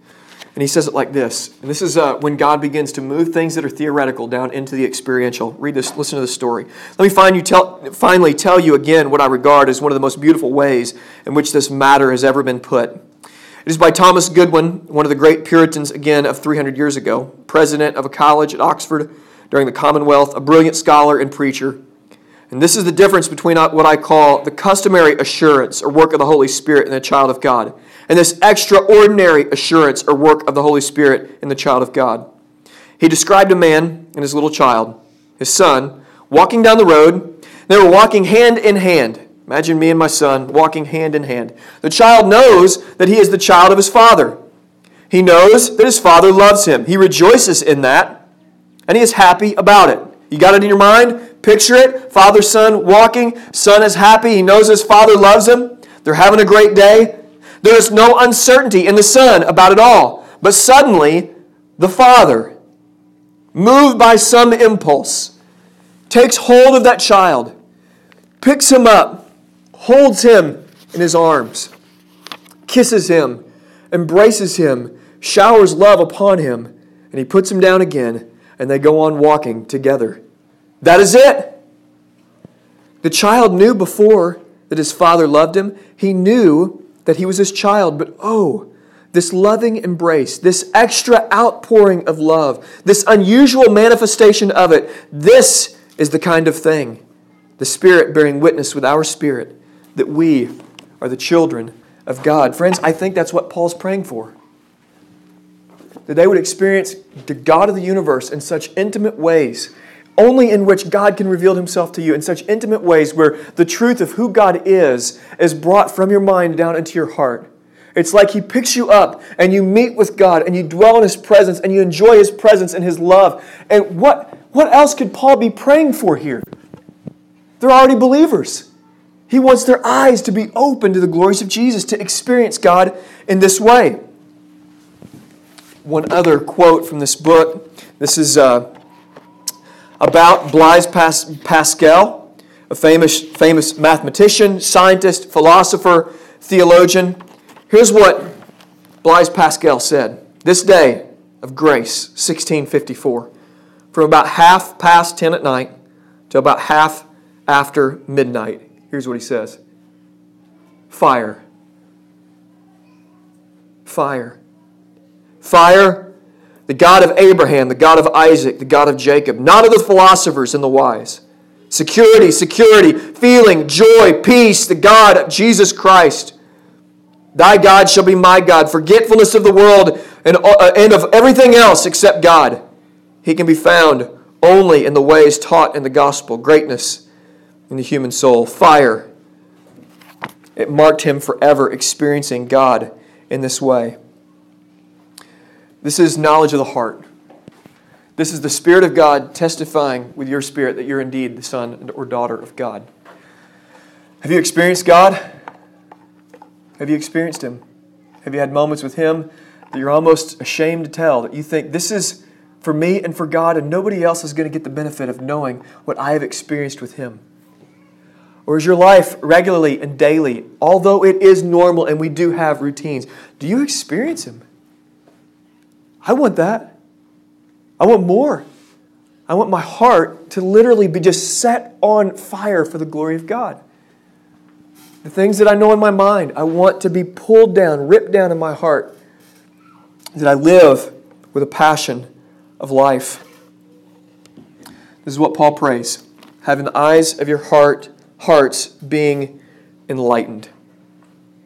and he says it like this. And this is uh, when God begins to move things that are theoretical down into the experiential. Read this, listen to this story. Let me find you tell, finally tell you again what I regard as one of the most beautiful ways in which this matter has ever been put. It is by Thomas Goodwin, one of the great Puritans, again, of 300 years ago, president of a college at Oxford during the Commonwealth, a brilliant scholar and preacher. And this is the difference between uh, what I call the customary assurance or work of the Holy Spirit in the child of God and this extraordinary assurance or work of the Holy Spirit in the child of God. He described a man and his little child, his son, walking down the road. They were walking hand in hand. Imagine me and my son walking hand in hand. The child knows that he is the child of his father. He knows that his father loves him. He rejoices in that, and he is happy about it. You got it in your mind? Picture it. Father, son walking. Son is happy. He knows his father loves him. They're having a great day. There is no uncertainty in the Son about it all. But suddenly, the Father, moved by some impulse, takes hold of that child, picks him up, holds him in his arms, kisses him, embraces him, showers love upon him, and he puts him down again, and they go on walking together. That is it. The child knew before that his father loved him. He knew that he was his child, but oh, this loving embrace, this extra outpouring of love, this unusual manifestation of it, this is the kind of thing, the Spirit bearing witness with our spirit, that we are the children of God. Friends, I think that's what Paul's praying for. That they would experience the God of the universe in such intimate ways only in which God can reveal himself to you in such intimate ways where the truth of who God is is brought from your mind down into your heart. It's like he picks you up and you meet with God and you dwell in his presence and you enjoy his presence and his love. And what, what else could Paul be praying for here? They're already believers. He wants their eyes to be open to the glories of Jesus, to experience God in this way. One other quote from this book. This is uh, about Blaise Pascal, a famous, famous mathematician, scientist, philosopher, theologian. Here's what Blaise Pascal said This day of grace, 1654, from about half past 10 at night to about half after midnight. Here's what he says Fire. Fire. Fire the God of Abraham, the God of Isaac, the God of Jacob, not of the philosophers and the wise. Security, security, feeling, joy, peace, the God of Jesus Christ. Thy God shall be my God. Forgetfulness of the world and, uh, and of everything else except God. He can be found only in the ways taught in the gospel. Greatness in the human soul. Fire. It marked him forever experiencing God in this way. This is knowledge of the heart. This is the Spirit of God testifying with your spirit that you're indeed the son or daughter of God. Have you experienced God? Have you experienced Him? Have you had moments with Him that you're almost ashamed to tell that you think this is for me and for God, and nobody else is going to get the benefit of knowing what I have experienced with Him? Or is your life regularly and daily, although it is normal and we do have routines, do you experience Him? I want that. I want more. I want my heart to literally be just set on fire for the glory of God. The things that I know in my mind, I want to be pulled down, ripped down in my heart, that I live with a passion of life. This is what Paul prays having the eyes of your heart, hearts being enlightened.